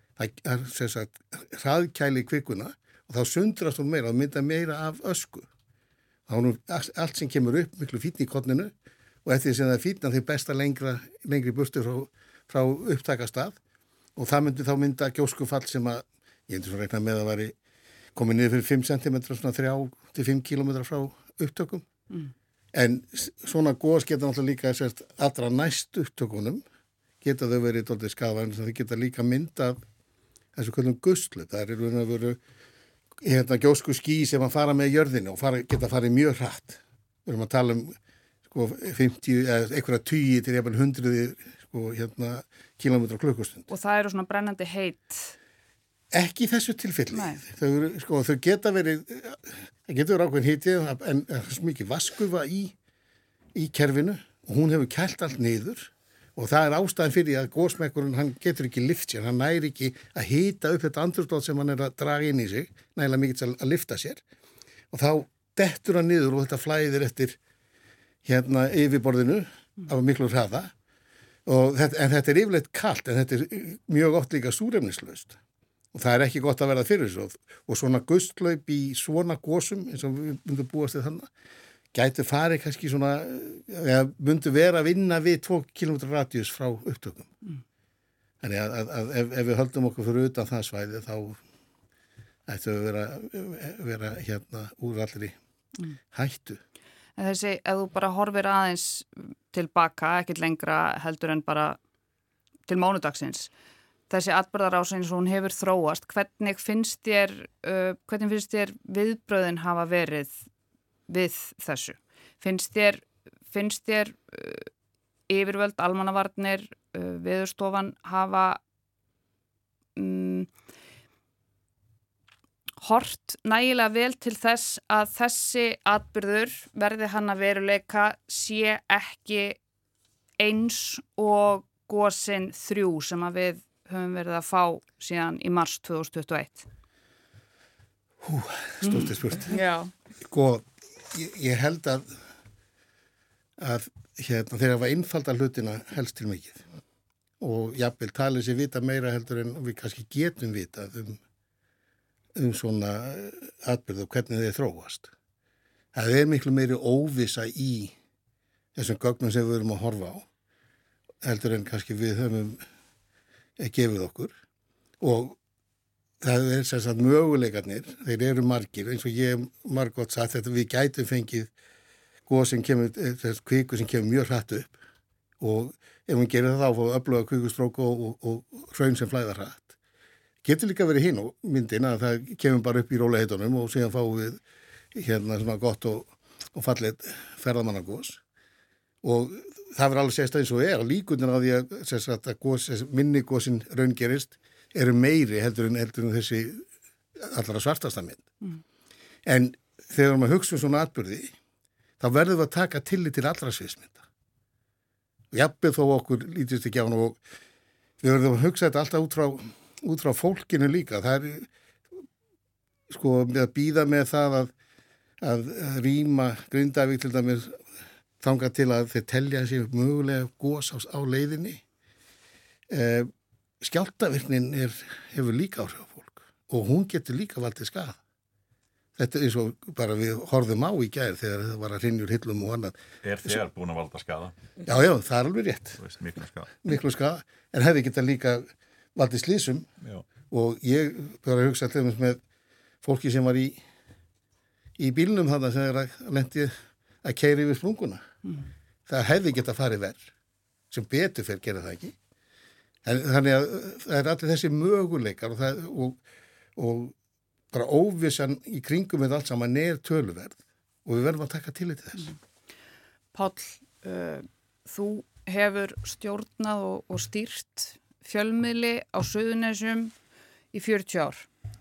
það sagt hraðkæli kvikuna og þá sundrast hún meira og mynda meira af ösku. Þá er nú allt sem kemur upp miklu fítni í kottninu og eftir sem það er fítna þeir besta lengra, lengri burtu frá, frá upptakastað og það myndi þá mynda gjóskufall sem að ég endur svo reikna með að væri komið niður fyrir 5 cm svona 3-5 km frá upptökum. En s- svona gós geta náttúrulega líka allra næst upptökunum geta þau verið dóltið skafa en þau geta líka myndað þessu kvöldum guslu. Það er raun og veru hérna, gjósku ský sem að fara með jörðinu og fara, geta farið mjög hratt. Við erum að tala um sko, 50 eða einhverja 20 til jafnvel 100 sko, hérna, kilometra klukkustund. Og það eru svona brennandi heitt. ekki þessu tilfelli. Nei. þau, eru, sko, þau geta verið það getur verið ákveðin hiti en það er svo mikið vaskufa í í kerfinu. Og hún hefur kælt allt niður og það er ástæðan fyrir að gósmekkurinn hann getur ekki lift sér, hann næri ekki að hýta upp þetta andrúrslót sem hann er að draga inn í sig, nægilega mikið að lifta sér. Og þá dettur hann niður og þetta flæðir eftir hérna yfirborðinu af miklu hraða. Þetta, en þetta er yfirleitt kalt en þetta er mjög oft líka súrefnislaust. Og það er ekki gott að verða fyrir þessu. Og, svona gustlaup í svona gósum eins og við myndum búast til þannig gætu farið kannski svona eða myndu vera að vinna við 2 km radíus frá upptökum. Þannig að, að, að ef, ef við höldum okkur fyrir utan það svæði þá ættu við vera, vera hérna úr allri hættu. En þessi, ef þú bara horfir aðeins tilbaka, ekkert lengra heldur en bara til mánudagsins, þessi atbyrðarás eins og hún hefur þróast, hvernig finnst þér, uh, hvernig finnst þér viðbröðin hafa verið við þessu? Finnst þér, finnst þér uh, yfirvöld, almannavarnir, uh, viðurstofan hafa um, hort nægilega vel til þess að þessi atbyrður verði hann að veruleika sé ekki eins og gósin þrjú sem að við höfum verið að fá síðan í mars 2021. stórtið spurt Já. sko, ég, ég held að að hérna, þeir hafa einfalda hlutina helst til mikið og jafnvel talið sér vita meira heldur en við kannski getum vitað um, um svona atbyrðu og hvernig þeir þróast. Það er miklu meiri óvisa í þessum gögnum sem við erum að horfa á heldur en kannski við höfum gefið okkur og það er sem sagt möguleikarnir, þeir eru margir eins og ég margótt satt þetta við gætum fengið góð sem kemur, þess kviku sem kemur mjög hratt upp og ef hún gerir það þá fóðu öfluga kvikustróku og, og, og hraun sem flæðar hratt. Getur líka verið hinn og myndin að það kemur bara upp í rólaheitunum og síðan fáum við hérna svona gott og, og fallit ferðamannagós og það verður alveg sérst eins og er að líkundir á því að, að gos, minni gósin raungerist eru meiri heldur en, heldur en þessi allra svartasta mynd. Mm. En þegar maður hugsa um svona atbyrði, þá verður við að taka tillit til allra sviðsmynda. Jafnveg þó okkur lítist ekki á hann og við verðum að hugsa þetta alltaf út frá, út frá fólkinu líka. Það er sko að býða með það að, að rýma Grindavík til dæmis þanga til að þeir telja sér mögulega gós á, á leiðinni. Eh, skjáltavirknin er, hefur líka áhrif á fólk og hún getur líka valdið skað. Þetta er eins og bara við horfum á í gær þegar það var að hrinjur hillum og annað. Er þegar búin að valda skada? Já, já, það er alveg rétt. Þú veist, miklu skada. Miklu skada, en hefði geta líka valdið slísum Já. og ég bara að hugsa alltaf með fólki sem var í, í bílnum þannig að það er að lendi að keiri við sprunguna. Það hefði geta farið verð sem betur fyrir gera það ekki. En, þannig að það er allir þessi möguleikar og, það, og, og bara óvissan í kringum með allt saman neður töluverð og við verðum að taka til þetta þess. Páll, uh, þú hefur stjórnað og, og stýrt fjölmiðli á Suðunessum í 40 ár